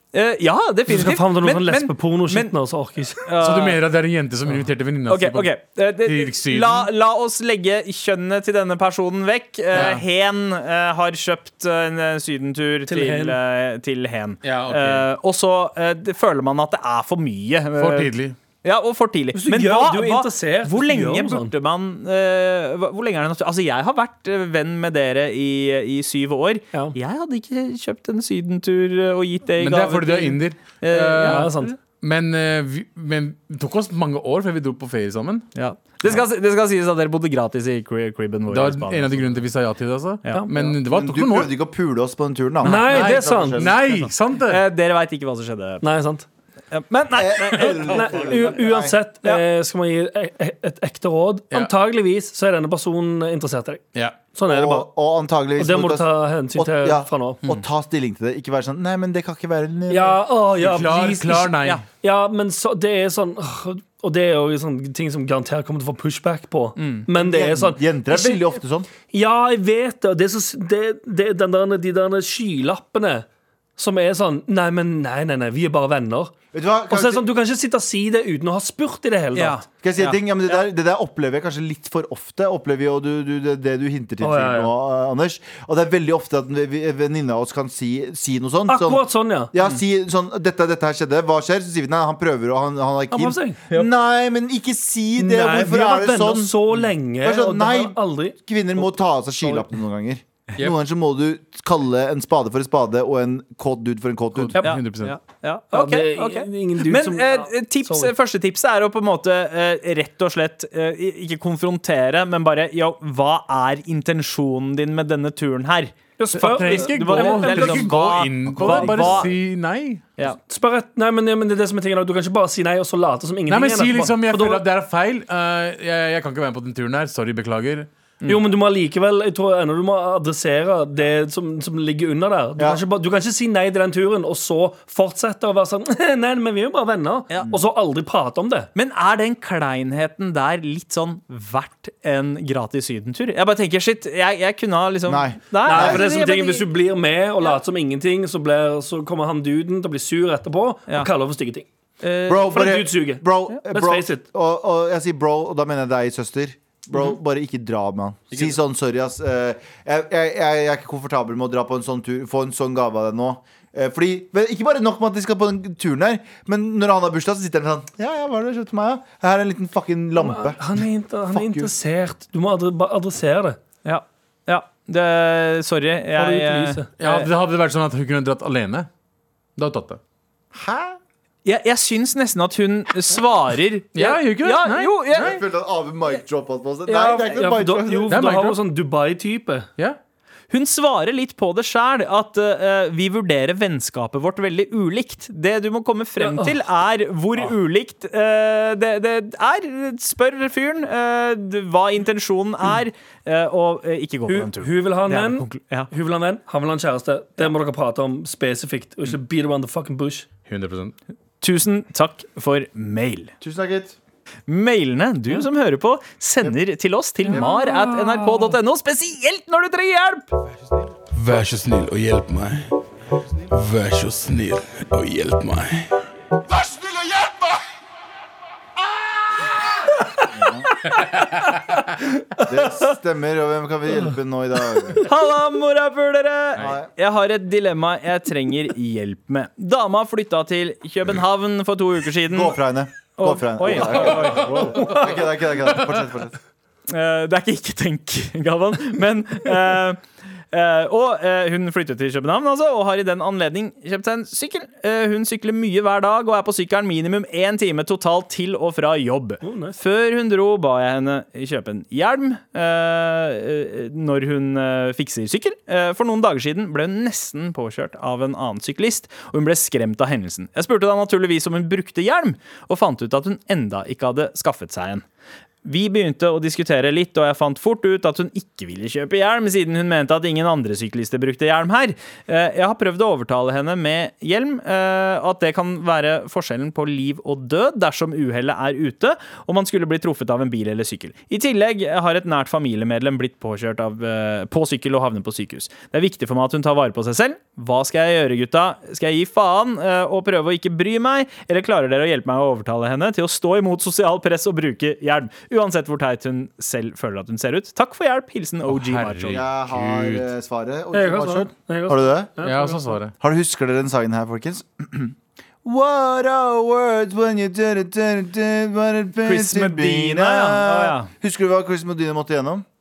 Eh, ja, Hvis du definitivt. skal fram til noe sånn men- lesbeporno-shit nå, så orker jeg ikke. Så du mener at det er en jente som inviterte venninna Ok, på- ok Eh, det- til Syden? la, la oss legge kjønnet til denne personen vekk. Eh, Hen eh, har kjøpt eh, en eh, sydentur til, Hen. eh, til hen. Ja, ok. Eh, og så eh, det- føler man at det er for mye. Eh, For tidlig. Ja, og for tidlig. Hvis du gjør- du er interessert, hvor hvis du lenge gjør noe burde man eh, hva- Hvor lenge er det naturlig? Altså, jeg har vært eh, venn med dere i, i syv år. Ja. Jeg hadde ikke kjøpt en sydentur eh, og gitt det i Men det er gave fordi du er til- inder. Eh, Ja, ja, det er sant. Men, eh, vi, men det tok oss mange år før vi dro på ferie sammen. Ja. Det, skal, det skal sies at dere bodde gratis i cri- cribben vår. Det i var Spania. en av de grunnene til vi sa ja til det. Altså. Ja. Men det var, Men tok du noen år. prøvde ikke å pule oss på den turen, da. Nei, det er sant. sant. Nei, sant det? Eh, Dere veit ikke hva som skjedde. Nei, sant. Ja, Men nei, Eh, Nei, u uansett, Ja. eh, skal man gi e- e- et ekte råd. Ja. Antageligvis så er denne personen interessert i deg. Ja. Sånn er det bare. Og, og antageligvis Og det må du ta hensyn og- til ja, fra nå. Og ta stilling til det. Ikke være sånn Nei, men det kan ikke være en Ja, å, ja, Klar, please, klar ikke- nei. ja. ja, men så, det er sånn åh, Og det er jo sånn ting som garantert kommer til å få pushback på. Mm. Men det er sånn Jenter er ikke- veldig ofte sånn. Ja, jeg vet det. og Det er, så, det, det er den der, de der skylappene som er sånn Nei, men nei, nei, nei, vi er bare venner. Vet du hva? Og Kan så er det jeg- sånn, Du kan ikke sitte og si det uten å ha spurt i det hele Ja. tatt. Skal jeg si en Ja. ting? Ja, men det, der, det der opplever jeg kanskje litt for ofte. Opplever jo du, du, det, det du hinter til Å, ja, ja. nå, eh, Anders. Og det er veldig ofte at en ve- venninne av oss kan si, si noe sånt. sånn- Akkurat sånn, ja. Ja, si sånn dette, dette her skjedde, hva skjer? Så sier vi nei, han prøver og han, han har ikke Han prøver hint. seg. Ja. Nei, men ikke si det! Nei, vi Hvorfor har er vært det venner sånn? så lenge, Bare sånn, og det har nei. aldri Kvinner må ta av seg skylappene noen ganger. Noen ganger så må du kalle en spade for en spade og en kåt dude for en kåt dude. Ja. 100 Ja, ja. Ja, ok, det er ok. ingen dude Men som- eh, ja, tips, sorry. første tipset er å på en måte eh, rett og slett eh, ikke konfrontere, men bare ja, hva er intensjonen din med denne turen her? spør, Trenger ikke gå, Du bare- du eller trenger liksom, ikke gå hva- inn på det. hva- Bare hva- si nei. Ja. spør et, nei, men, ja, men det er det som er tingen. da. Du kan ikke bare si nei og så late som ingenting. Nei, men igjen Si etterpå. liksom jeg For da- føler at det er feil. Eh, jeg, jeg kan ikke være med på den turen her. Sorry, beklager. Jo, men du må likevel Jeg tror ennå du må adressere det som, som ligger under der. Du, Ja. kan ikke, bare- du kan ikke si nei til den turen, og så fortsette å være sånn Nei, men vi er jo bare venner. Ja. Og så aldri prate om det. Men er den kleinheten der litt sånn verdt en gratis sydentur? Jeg bare tenker, shit, jeg, jeg kunne ha liksom Nei. Nei, for det jeg- er som jeg ting, bare- Hvis du blir med og later som ingenting, så, blir, så kommer han duden til å bli sur etterpå Ja. og kaller for stygge ting. eh, Bro, For bare- en dude suger. bro, Let's bro face it. Og, og jeg sier bro, og da mener jeg deg, søster. Bro, Mhm. bare ikke dra med han. Si sånn sorry, ass. eh, jeg, jeg, jeg jeg er ikke komfortabel med å dra på en sånn tur, få en sånn gave av deg nå. Eh, Fordi, vel, Ikke bare nok med at de skal på den turen her, men når han har bursdag, så sitter han sånn Ja, ja, hva er det du kjøpte meg, da? Her er en liten fucking lampe. Han er, inter, han Fuck er you. interessert. Du må adre, bare adressere det. Ja. ja. Det, Ta sorry. det Jeg, ut i eh, lyset. Ja, det hadde vært sånn at hun kunne dratt alene. Da hadde hun tatt det. Hæ? jeg, jeg syns nesten at hun svarer Ja, gjør ikke det? Ja, Nei. jo, jeg, Jeg følte at Ave mic-droppa på oss. Nei, Ja, det er ikke ja, noe for da, jo, mic-drop. Det er for da har Minecraft. hun sånn Dubai-type. Ja. Hun svarer litt på det sjæl, at eh, vi vurderer vennskapet vårt veldig ulikt. Det du må komme frem til, er hvor ulikt eh, det, det er. Spør fyren eh, d- hva intensjonen er, eh, og eh, ikke gå på Hun, den turen. hun vil ha en Det er venn. det konklu- ja. Hun vil ha en venn, han vil ha en kjæreste. Det må dere prate om spesifikt. Og ikke beat around the fucking bush. 100 Tusen takk for mail. Tusen takk, gitt. Mailene du som hører på, sender til oss til mar at nrk.no, spesielt når du trenger hjelp! Vær så snill og hjelp meg. Vær så snill og hjelp meg. Det stemmer. Og hvem kan vi hjelpe nå i dag? Halla, morapulere! Hei. Jeg har et dilemma jeg trenger hjelp med. Dama flytta til København for to uker siden. Gå fra henne. Gå fra Oi, henne. Jeg kødder, jeg kødder, jeg kødder. Fortsett, fortsett. Eh, det er ikke ikke tenk, Galvan, men eh, eh, og eh, hun flyttet til København altså, og har i den anledning kjøpt seg en sykkel. Eh, hun sykler mye hver dag og er på sykkelen minimum én time totalt til og fra jobb. nice. Før hun dro, ba jeg henne kjøpe en hjelm eh, eh, når hun eh, fikser sykkel. Eh, for noen dager siden ble hun nesten påkjørt av en annen syklist, og hun ble skremt av hendelsen. Jeg spurte da naturligvis om hun brukte hjelm, og fant ut at hun enda ikke hadde skaffet seg en. Vi begynte å diskutere litt, og jeg fant fort ut at hun ikke ville kjøpe hjelm, siden hun mente at ingen andre syklister brukte hjelm her. Eh, Jeg har prøvd å overtale henne med hjelm, eh, at det kan være forskjellen på liv og død dersom uhellet er ute og man skulle bli truffet av en bil eller sykkel. I tillegg har et nært familiemedlem blitt påkjørt av, eh, på sykkel og havnet på sykehus. Det er viktig for meg at hun tar vare på seg selv. Hva skal jeg gjøre, gutta? Skal jeg gi faen eh, og prøve å ikke bry meg, eller klarer dere å hjelpe meg å overtale henne til å stå imot sosial press og bruke hjelm? Uansett hvor teit hun selv føler at hun ser ut. Takk for hjelp. Hilsen OG Macho. herregud. Jeg har eh, svaret. Og du Jeg har har svaret. kjørt. Jeg har Har du det? Jeg har også svaret. Har du Husker dere den sangen her, folkens? What are words when you do it, do it, do it, what it means Chris to be Medina, ja. now? Å, ja. Husker du hva Chris Medina måtte gjennom?